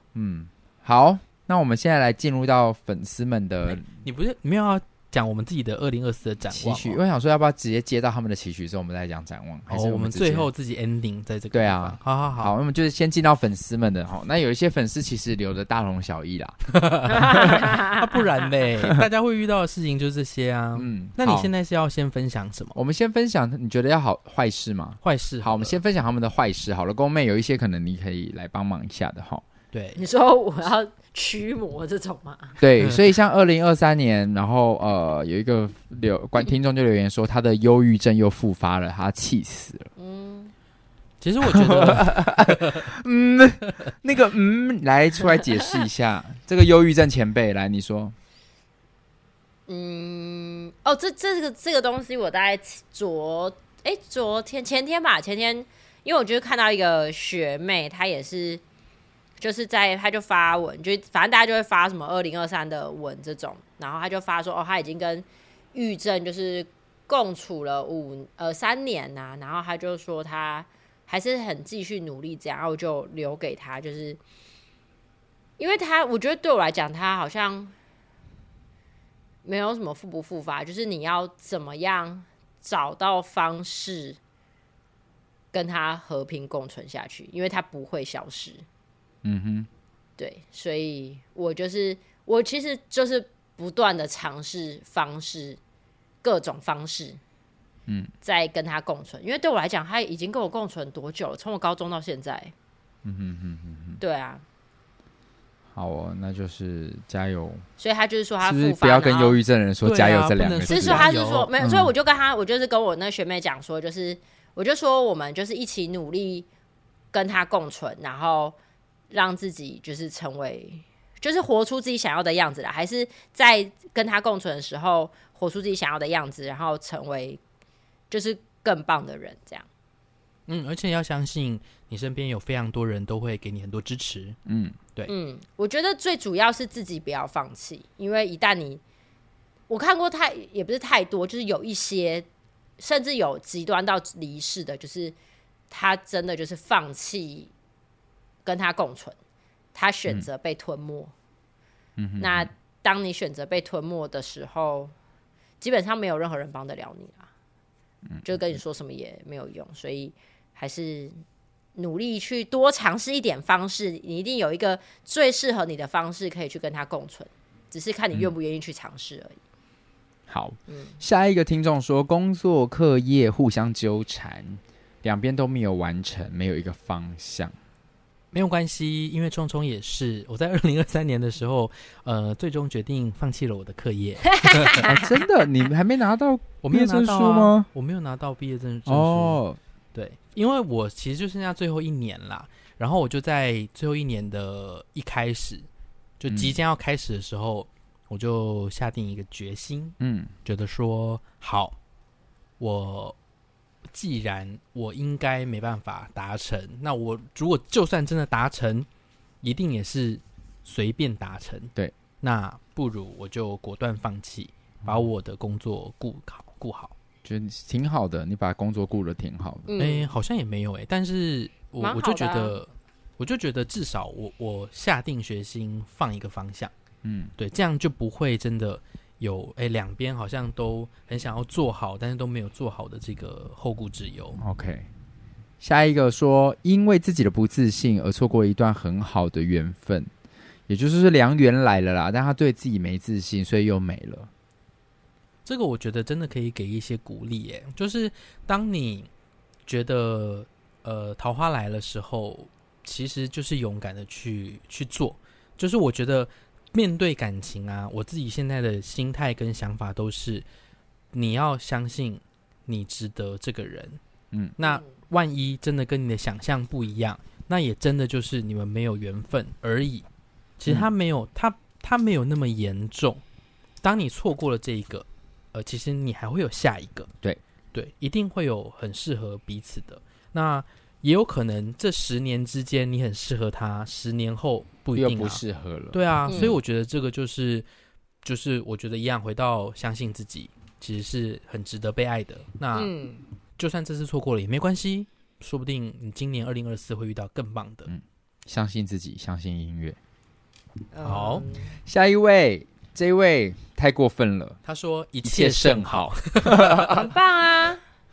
嗯，好，那我们现在来进入到粉丝们的你不是你没有要讲我们自己的二零二四的展期望、许，哦我？想说要不要直接接到他们的期许之后，我们再讲展望？还哦是，我们直最接后自己 ending 在这个对地啊方，好好好， 好，那么就是先进到粉丝们的哈。那有一些粉丝其实留的大同小异啦。啊、不然 嘞，大家会遇到的事情就这些啊。嗯，那你好现在是要先分享什么我们先分享，你觉得要好坏事吗？坏事了？好，我们先分享他们的坏事。好了，宫妹有一些可能你可以来帮忙一下的 哈。对 你说我要驱魔这种吗？对，所以像二零二三年，然后呃，有一个留观听众就留言说，他的忧郁症又复发了，他气死了。嗯，其实我觉 得嗯，那个嗯，来出来解释一 下这个忧郁症前辈，来你说，嗯，哦，这这个这个东西，我大概昨哎、昨天前天吧，前天，因为我就是看到一个学妹，她也是就是在她就发文，就反正大家就会发什么二零二三的文这种，然后她就发说哦，她已经跟郁症就是共处了五呃三年呐、然后她就说她还是很继续努力这样，然后我就留给她，就是因为她我觉得对我来讲，她好像。没有什么复不复发，就是你要怎么样找到方式跟它和平共存下去，因为它不会消失。嗯哼，对，所以我就是我其实就是不断的尝试方式，各种方式，嗯，在跟它共存。因为对我来讲，它已经跟我共存多久了？从我高中到现在，嗯哼哼哼，对啊，好哦，那就是加油，所以他就是说他是复发，不是不要跟然后忧郁症的人说对啊加油这两不个能字是说啊？说他是说有没有，所以我就跟他，我就是跟我那学妹讲说，就是我就说我们就是一起努力跟他共存，然后让自己就是成为，就是活出自己想要的样子啦，还是在跟他共存的时候活出自己想要的样子，然后成为就是更棒的人，这样。嗯，而且要相信你身边有非常多人都会给你很多支持。嗯，嗯，我觉得最主要是自己不要放弃，因为一旦你，我看过太也不是太多，就是有一些甚至有极端到离世的，就是他真的就是放弃跟他共存，他选择被吞没。嗯、那当你选择被吞没的时候，基本上没有任何人帮得了你啦，就跟你说什么也没有用，所以还是努力去多尝试一点方式，你一定有一个最适合你的方式可以去跟他共存，只是嗯看你愿不愿意去尝试而已。好，下一个听众说，工作课业互相纠缠，两边都没有完成，没有一个方 向。没有关系，因为聪聪也是我在二零二三年的时候，呃，最终决定放弃了我的课 业。哦，真的，你还没拿到我没有毕业拿证到、书啊、吗？我没有拿到毕业证证书。哦，对，因为我其实就剩下最后一年啦，然后我就在最后一年的一开始，就即将要开始的时候，我就下定一个决心，嗯觉得说好，我既然我应该没办法达成，那我如果就算真的达成，一定也是随便达成。对，那不如我就果断放弃，把我的工作顾好顾好。觉得挺好的，你把工作顾得挺好的。哎、嗯，好像也没有哎、但是我、蛮好我的啊就觉得，我就觉得至少我我下定决心放一个方向，嗯，对，这样就不会真的有哎两边好像都很想要做好，但是都没有做好的这个后顾之忧。 OK，下一个说，因为自己的不自信而错过一段很好的缘分，也就是良缘来了啦，但他对自己没自信，所以又没了。这个我觉得真的可以给一些鼓励耶，就是当你觉得呃桃花来的时候，其实就是勇敢的去去做。就是我觉得面对感情啊，我自己现在的心态跟想法都是，你要相信你值得这个人。嗯，那万一真的跟你的想象不一样，那也真的就是你们没有缘分而嗯已。其实他没有，他他没有那么严重。当你错过了这一个，呃，其实你还会有下一个。对对，一定会有很适合彼此的。那也有可能这十年之间你很适合他，十年后不一又定、啊、不适合了。，对啊，嗯所以我觉得这个就是，就是我觉得一样，回到相信自己，其实是很值得被爱的。啊那、嗯，就算这次错过了也没关系，说不定你今年二零二四会遇到更棒嗯的。相信自己，相信音乐。嗯好，下一位，这一位太过分了，他说一一切甚甚好，。很棒啊！